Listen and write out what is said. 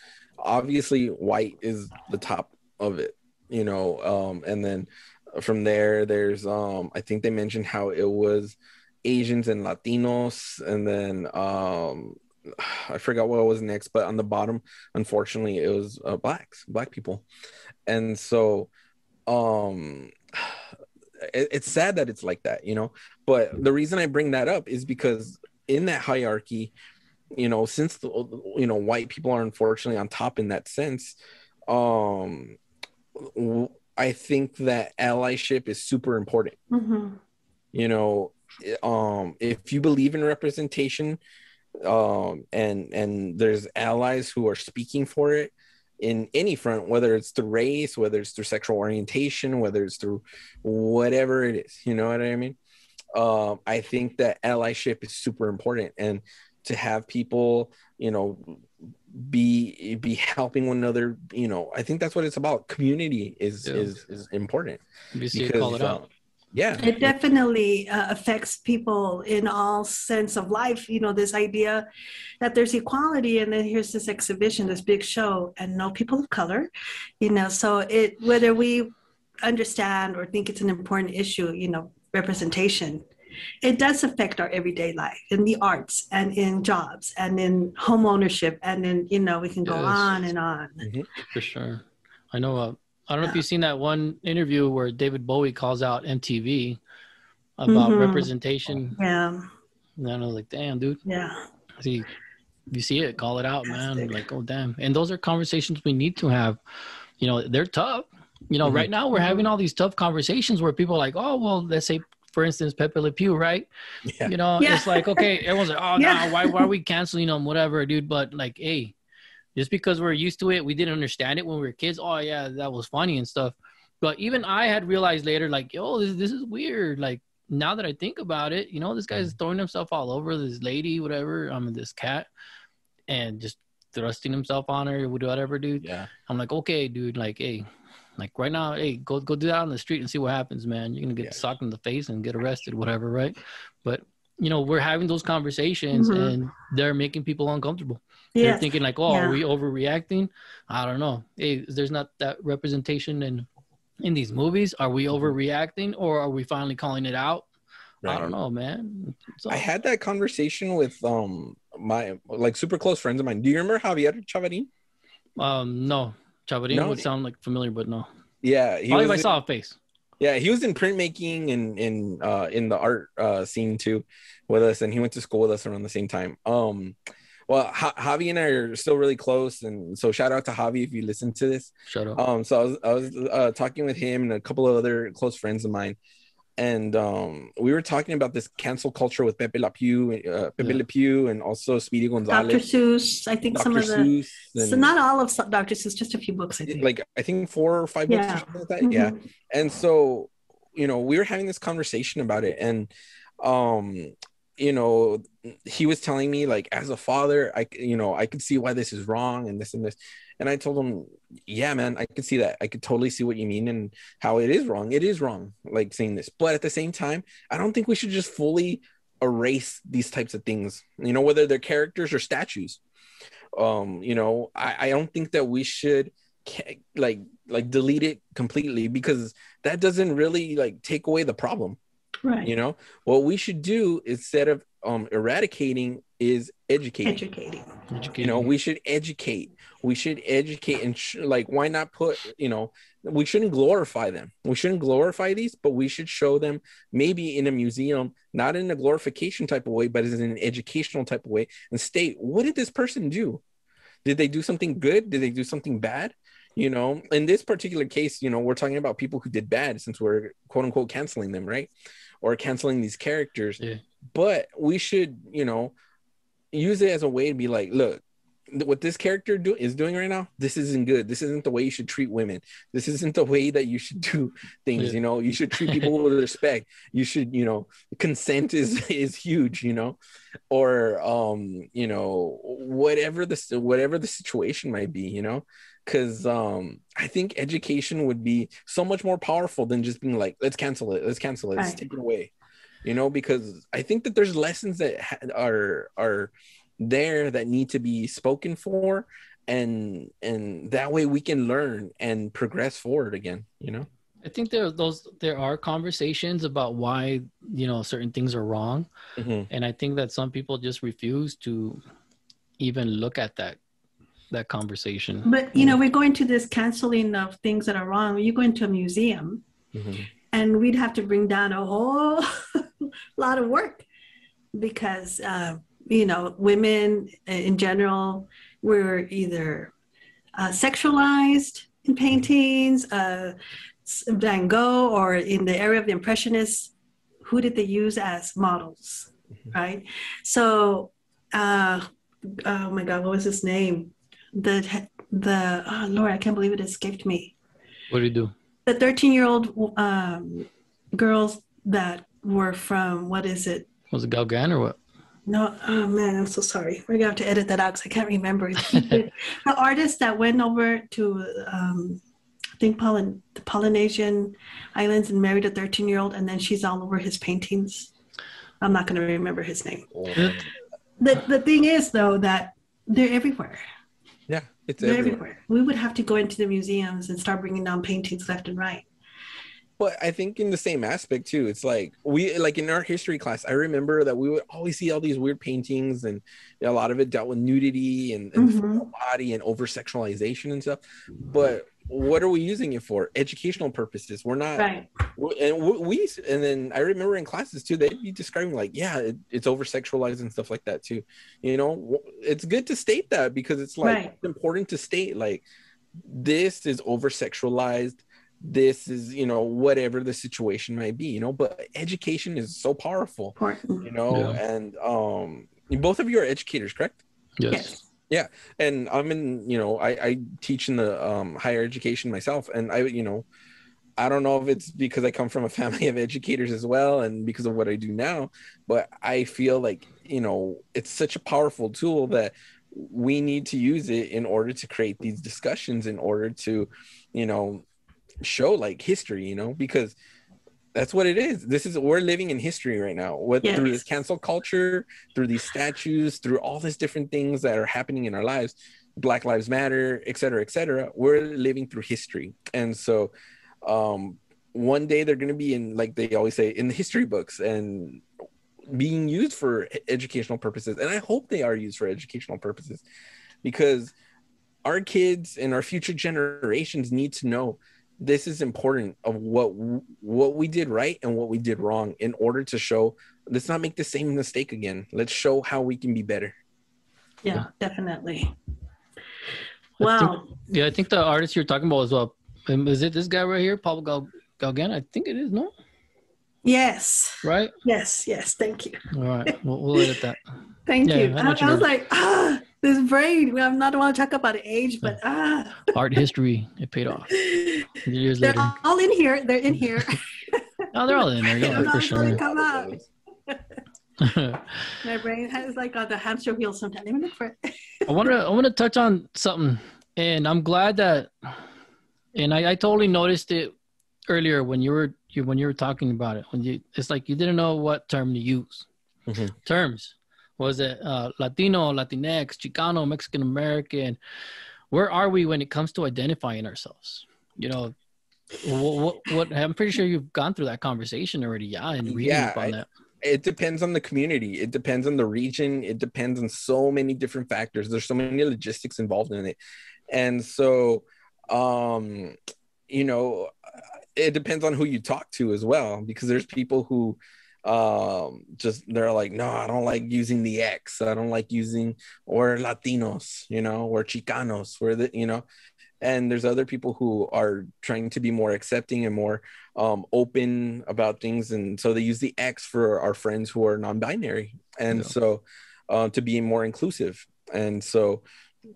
obviously white is the top of it, you know, um, and then from there there's um, I think they mentioned how it was Asians and Latinos, and then um, I forgot what was next, but on the bottom, unfortunately, it was uh, blacks, black people, and so um, it, it's sad that it's like that, you know. But the reason I bring that up is because in that hierarchy, you know, since the you know white people are unfortunately on top in that sense, um, I think that allyship is super important. Mm-hmm. You know, um, if you believe in representation, um, and and there's allies who are speaking for it in any front, whether it's through race, whether it's through sexual orientation, whether it's through whatever it is, you know what I mean? Um, I think that allyship is super important, and to have people, you know, be be helping one another, you know, I think that's what it's about. Community is yeah. is is important. You see call it out. Um, yeah it definitely uh, affects people in all sense of life you know this idea that there's equality and then here's this exhibition this big show and no people of color you know so it whether we understand or think it's an important issue you know representation it does affect our everyday life in the arts and in jobs and in home ownership and in you know we can go yes. on and on mm-hmm. for sure i know uh, I don't know if you've seen that one interview where David Bowie calls out MTV about mm-hmm. representation. Yeah. And I was like, damn, dude. Yeah. See, you see it, call it out, man. Like, oh damn. And those are conversations we need to have. You know, they're tough. You know, mm-hmm. right now we're having all these tough conversations where people are like, oh, well, let's say for instance, Pepe Le Pew, right? Yeah. You know, yeah. it's like, okay, everyone's like, oh, yeah. no, why, why are we canceling them? Whatever, dude. But like, hey, just because we're used to it, we didn't understand it when we were kids. Oh yeah, that was funny and stuff. But even I had realized later, like, yo, this, this is weird. Like now that I think about it, you know, this guy's mm. throwing himself all over this lady, whatever. I mean, this cat, and just thrusting himself on her, whatever, dude. Yeah. I'm like, okay, dude. Like, hey, like right now, hey, go go do that on the street and see what happens, man. You're gonna get yeah. socked in the face and get arrested, whatever, right? But you know, we're having those conversations, mm-hmm. and they're making people uncomfortable. They're thinking like, oh, yeah. are we overreacting? I don't know. Hey, there's not that representation in in these movies. Are we mm-hmm. overreacting, or are we finally calling it out? Right. I don't know, man. I had that conversation with um my like super close friends of mine. Do you remember Javier Chavarin? Um, no. Chavarin no. would sound like familiar, but no. Yeah, he Probably if I saw a face. Yeah, he was in printmaking and in uh in the art uh scene too with us, and he went to school with us around the same time. Um, well, Javi and I are still really close, and so shout out to Javi if you listen to this. Shout out. Um, so I was I was uh, talking with him and a couple of other close friends of mine, and um, we were talking about this cancel culture with Pepe Le Pew, uh, Pepe yeah. Le Pew, and also Speedy Gonzales. Dr. Seuss, I think Dr. some of the. And, so not all of Dr. Seuss, just a few books. I think. Like I think four or five books yeah. or something like that. Mm-hmm. Yeah, and so you know we were having this conversation about it, and um you know he was telling me like as a father i you know i could see why this is wrong and this and this and i told him yeah man i could see that. I could totally see what you mean and how it is wrong. It is wrong like saying this. But at the same time i don't think we should just fully erase these types of things you know whether they're characters or statues. Um you know i, I don't think that we should like like delete it completely because that doesn't really like take away the problem Right. You know, what we should do instead of um, eradicating is educating. Educating. You know, we should educate. We should educate and sh- like, why not put, you know, we shouldn't glorify them. We shouldn't glorify these, but we should show them maybe in a museum, not in a glorification type of way, but as an educational type of way and state, what did this person do? Did they do something good? Did they do something bad? you know in this particular case you know we're talking about people who did bad since we're quote unquote canceling them right or canceling these characters. Yeah. But we should, you know, use it as a way to be like, look, what this character do is doing right now this isn't good. This isn't the way you should treat women. This isn't the way that you should do things Yeah. you know? You should treat people with respect. You should you know consent is is huge you know? Or um you know whatever the whatever the situation might be you know? Because um i think education would be so much more powerful than just being like let's cancel it let's cancel it let's Right. take it away you know because i think that there's lessons that ha- are are there that need to be spoken for and and that way we can learn and progress forward again you know I think there those there are conversations about why you know certain things are wrong, Mhm. and I think that some people just refuse to even look at that that conversation. But you know, we're going to this canceling of things that are wrong. You go into a museum, Mhm. and we'd have to bring down a whole lot of work because uh, you know women in general were either uh, sexualized in paintings uh, van gogh or in the area of the impressionists who did they use as models right? So uh, oh my god what was his name? The the oh lord i can't believe it escaped me. What do you do? the 13 year old um, girls that were from what is it? Was it Gauguin or what? no oh man i'm so sorry. We're gonna have to edit that out because i can't remember. The artist that went over to um, i think Polyn- the polynesian islands and married a 13 year old and then she's all over his paintings. I'm not going to remember his name. The, the thing is though that they're everywhere. Yeah it's everywhere. everywhere. We would have to go into the museums and start bringing down paintings left and right But I think in the same aspect too, it's like we like in our history class. I remember that we would always see all these weird paintings, and you know, a lot of it dealt with nudity and, and Mhm. female body and over sexualization and stuff. But what are we using it for? Educational purposes. We're not. right And we and then I remember in classes too, they'd be describing like, yeah, it, it's over sexualized and stuff like that too. You know, it's good to state that because it's like Right. it's important to state like this is over sexualized this is you know whatever the situation might be you know but education is so powerful important you know Yeah. and um both of you are educators correct Yes. yes and i'm in you know i i teach in the um higher education myself and i you know i don't know if it's because i come from a family of educators as well and because of what i do now but i feel like you know it's such a powerful tool that we need to use it in order to create these discussions in order to you know show like history you know because that's what it is. This is we're living in history right now what through this cancel culture through these statues through all these different things that are happening in our lives black lives matter et cetera et cetera we're living through history. And so um one day they're going to be in like they always say in the history books and being used for educational purposes. And i hope they are used for educational purposes because our kids and our future generations need to know this is important of what what we did right and what we did wrong in order to show let's not make the same mistake again. Let's show how we can be better. Yeah definitely. I wow. Yeah, I think the artist you're talking about as well, um, is it this guy right here, Pablo Gal- Gauguin? I think it is, no? yes. Right? yes yes. Thank you. All right, we'll, we'll edit that. Thank Yeah, you. I I, know what you I was like, ah, this brain. I'm not want to talk about age, but ah, Art history, it paid off. Years they're later. all in here. They're in here. Oh, they're all in there, yeah, for sure. come out. My brain has like on the hamster wheel sometimes. Let me look for it. I want to I want to touch on something, and I'm glad that, and I, I totally noticed it earlier when you were you, when you were talking about it. When you, it's like you didn't know what term to use. Mhm. Terms was it uh, Latino, Latinx, Chicano, Mexican American? Where are we when it comes to identifying ourselves? You know, what, what, what I'm pretty sure you've gone through that conversation already, yeah, and reading Yeah, up on I- that. it depends on the community it depends on the region it depends on so many different factors there's so many logistics involved in it and so um you know it depends on who you talk to as well because there's people who um just they're like no i don't like using the x i don't like using or latinos you know or chicanos where the you know and there's other people who are trying to be more accepting and more um, open about things and so they use the x for our friends who are non-binary and Yeah. so uh, to be more inclusive. And so